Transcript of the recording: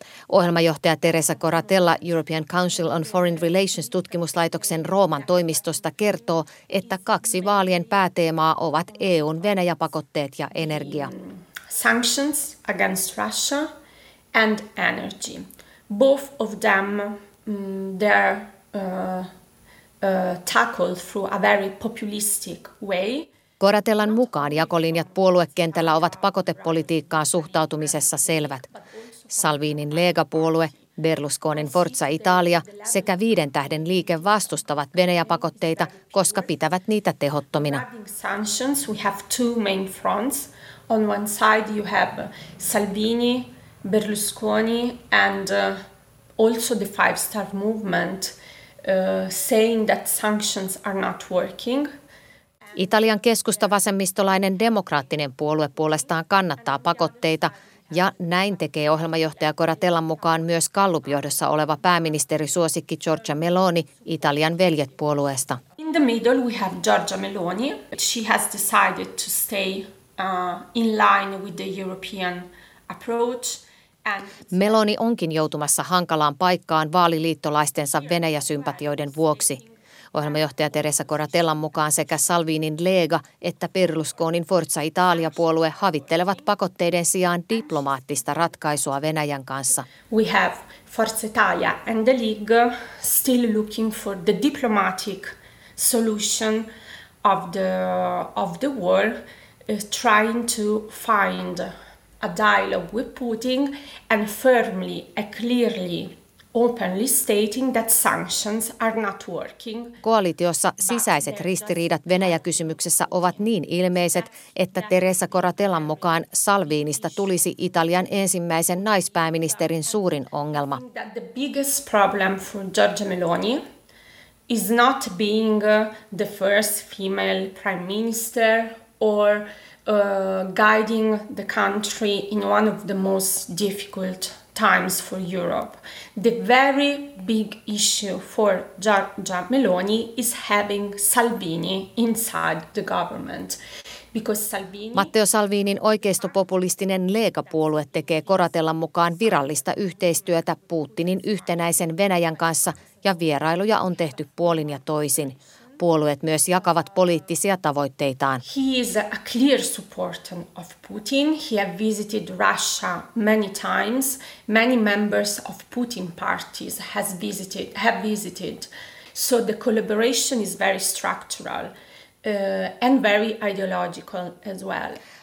Ohjelmajohtaja Teresa Coratella European Council on Foreign Relations tutkimuslaitoksen Rooman toimistosta kertoo, että kaksi vaalien pääteemaa ovat EUn Venäjäpakotteet ja energia. sanctions against Russia and energy. Both of them, mm, they're uh, uh, tackled through a very populistic way. Koratellan mukaan jakolinjat puoluekentällä ovat pakotepolitiikkaan suhtautumisessa selvät. Salvinin Lega-puolue, Berlusconin Forza Italia sekä Viiden tähden liike vastustavat Venäjäpakotteita, koska pitävät niitä tehottomina. Regarding sanctions, we have two main fronts. On one side, you have Salvini, Berlusconi, and uh, also the Five Star Movement saying that sanctions are not working. Italian keskustavasemmistolainen demokraattinen puolue puolestaan kannattaa pakotteita ja näin tekee ohjelmajohtaja Coratellan mukaan myös Gallup-johdossa oleva pääministerisuosikki Giorgia Meloni Italian veljet-puolueesta. In the middle, we have Giorgia Meloni. She has decided to stay uh, in line with the European approach. Meloni onkin joutumassa hankalaan paikkaan vaaliliittolaistensa Venäjä-sympatioiden vuoksi. Ohjelmajohtaja Teresa Coratellan mukaan sekä Salvinin Lega että Berlusconin Forza Italia-puolue havittelevat pakotteiden sijaan diplomaattista ratkaisua Venäjän kanssa. We have Forza Italia and the League still looking for the diplomatic solution of the, of the war, uh, trying to find a dialogue with Putin and firmly and clearly openly stating that sanctions are not working. Koalitiossa sisäiset ristiriidat Venäjä-kysymyksessä ovat niin ilmeiset, että Teresa Coratellan mukaan Salviinista tulisi Italian ensimmäisen naispääministerin suurin ongelma. The biggest problem for Giorgia Meloni is not being the first female prime minister or uh, guiding the country in one of the most difficult times for Europe. The very big issue for Giorgia Meloni is having Salvini inside the government. Salvini... Matteo Salvinin oikeistopopulistinen Lega-puolue tekee Koratellan mukaan virallista yhteistyötä Putinin yhtenäisen Venäjän kanssa ja vierailuja on tehty puolin ja toisin. Puolueet myös jakavat poliittisia tavoitteitaan. He is a clear supporter of Putin. He has visited Russia many times. Many members of Putin parties has visited, have visited. So the collaboration is very structural uh, and very ideological as well.